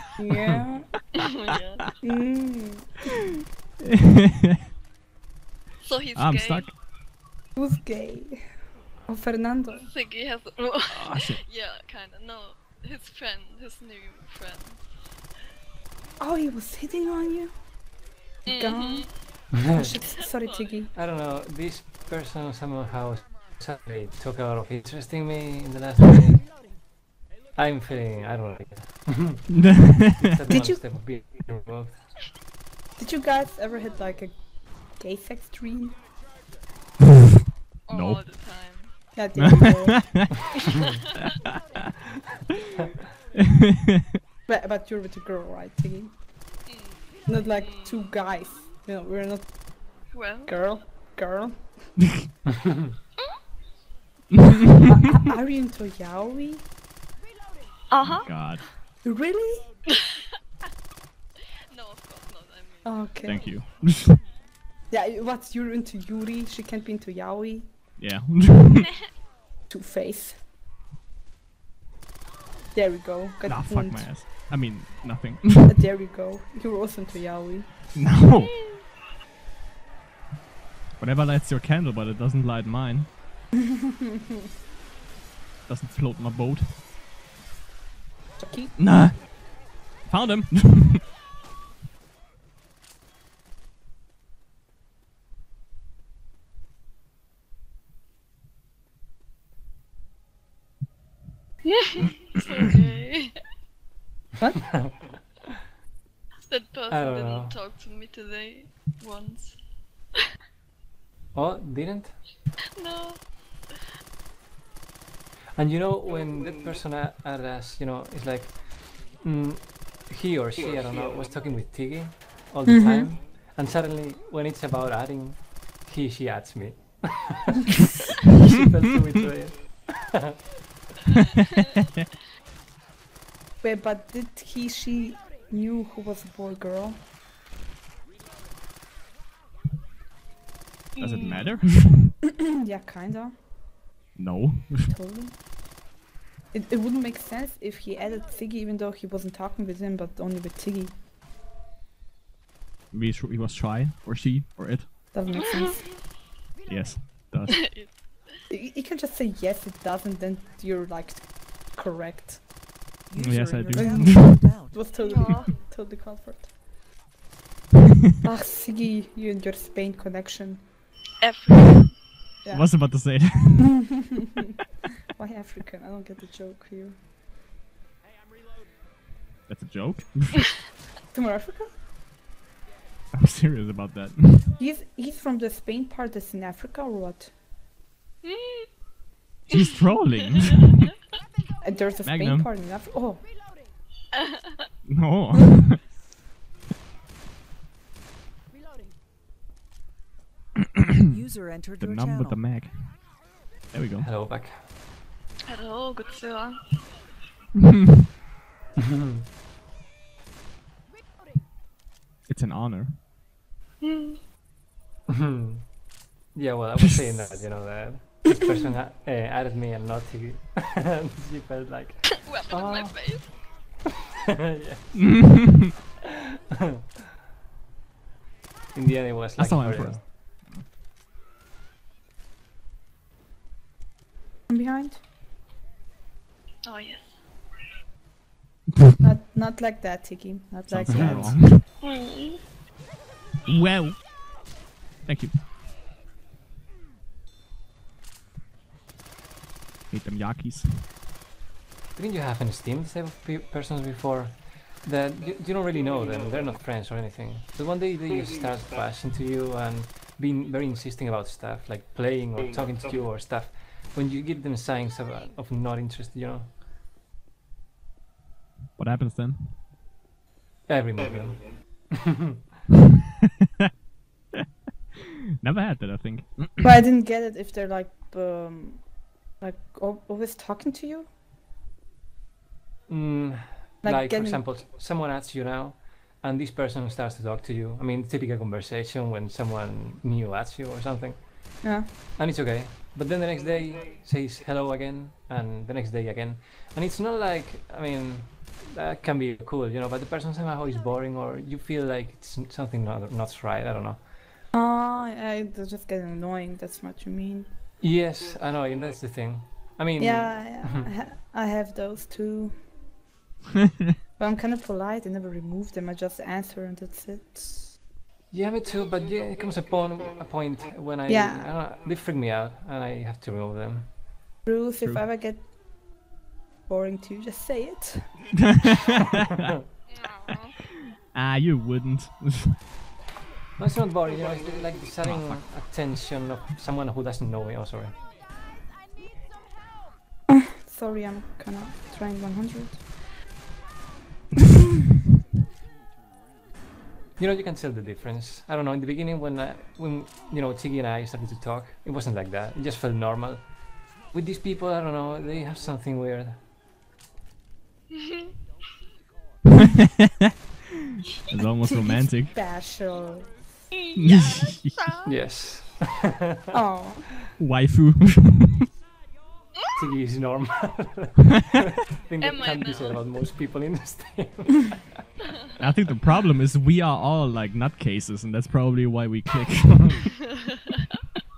yeah. yeah. Mm. So he's I'm gay. stuck. Who's gay? Oh, Fernando. Siggy has. Ah, shit. yeah, kinda. No, his friend, his new friend. Oh, he was hitting on you? Gone. Mhm. Oh, shit. Sorry, Tiggy. I don't know. This person somehow suddenly took a lot of interest in me in the last day. I'm feeling. I don't like it. Did you- step of being removed. Did you guys ever hit like a gay sex dream? All Nope. the time. Yeah, there you go. but, but you're with a girl, right, Tiggy? Not like two guys. No, we're not Well, girl, girl. Are, are you into yaoi? uh huh. God. Really? No, of course not. I mean, Okay. Thank you. Yeah, what's you're into Yuri? She can't be into yaoi. Yeah. Two Face. There we go. Got nah, fuck my ass. I mean, nothing. There we go. You're also into yaoi. no. Whatever lights your candle, but it doesn't light mine. doesn't float my boat. Chucky? Nah. Found him. so gay. What? that person didn't know. talk to me today once. Oh, didn't? No. And you know when that person a- added us, you know, it's like mm, he or she, I don't know, was talking with Tiggy all the Mhm. time, and suddenly when it's about adding, he she adds me. she felt so betrayed. Wait, but did he, she knew who was a boy, girl? Does it matter? yeah, kinda. no. Totally. It, it wouldn't make sense if he added Tiggy even though he wasn't talking with him, but only with Tiggy. Maybe sh- he was shy, or she, or it. Doesn't make sense. Yes, does. You, you can just say yes, it doesn't, then you're like correct. yes, I do. It was totally, Aw. totally comfort. ah, Siggy, you and your Spain connection. Africa. Yeah. was about to say. Why African? I don't get the joke here. Hey, I'm reloading. That's a joke. Tomorrow Africa? I'm serious about that. He's he's from the Spain part that's in Africa or what? She's trolling. And there's a Spain part in Africa. Oh, no. User entered the your number, channel. the mag. There we go. Hello, back. Hello, good sir. It's an honor. Hmm. yeah, well, I was saying that, you know, that this person uh, eh, added me and not Tiggy, and she felt like, Weapon in my Oh. face. In the end, it was like That's how I'm for real. first. I'm behind. Oh yes. Not not like that, Tiki. Not like Sounds that. wrong. Mm. Well. Thank you. Hate them yakis. Didn't you have any Steam disabled pe- persons before that you, you don't really know them? They're not friends or anything. But one day they just start flashing to you and being very insisting about stuff, like playing or talking to you or stuff. When you give them signs of, uh, of not interested, you know, What happens then? I remove them. Never had that, I think. But I didn't get it if they're like um like always talking to you. Mm, Like like, for example, someone asks you now, and this person starts to talk to you. I mean, typical conversation when someone new asks you or something. Yeah. and it's okay. But then the next day says hello again, and the next day again, and it's not like I mean that can be cool, you know. But the person somehow is boring, or you feel like it's something not not right. I don't know. Oh, I, they're just getting annoying. That's what you mean. Yes, I know, and that's the thing. I mean, Yeah, I, I, ha- I have those too. But I'm kind of polite. I never remove them. I just answer and that's it. Yeah, me too. But yeah, it comes upon a point when I, Yeah. I don't know, they freak me out, and I have to remove them. Bruce, if I ever get boring too, just say it. Aw. ah, you wouldn't. No, it's not boring. You know, it's like the sudden attention of someone who doesn't know me. Oh, sorry. Sorry, I'm kind of trying 100. You know, you can tell the difference. I don't know. In the beginning, when I, when you know Tiggy and I started to talk, it wasn't like that. It just felt normal. With these people, I don't know. They have something weird. It's almost romantic. Special. Yes, Oh, Waifu. Tiggy is normal. I think that can't be said about most people in this team. I think the problem is we are all like nutcases, and that's probably why we click.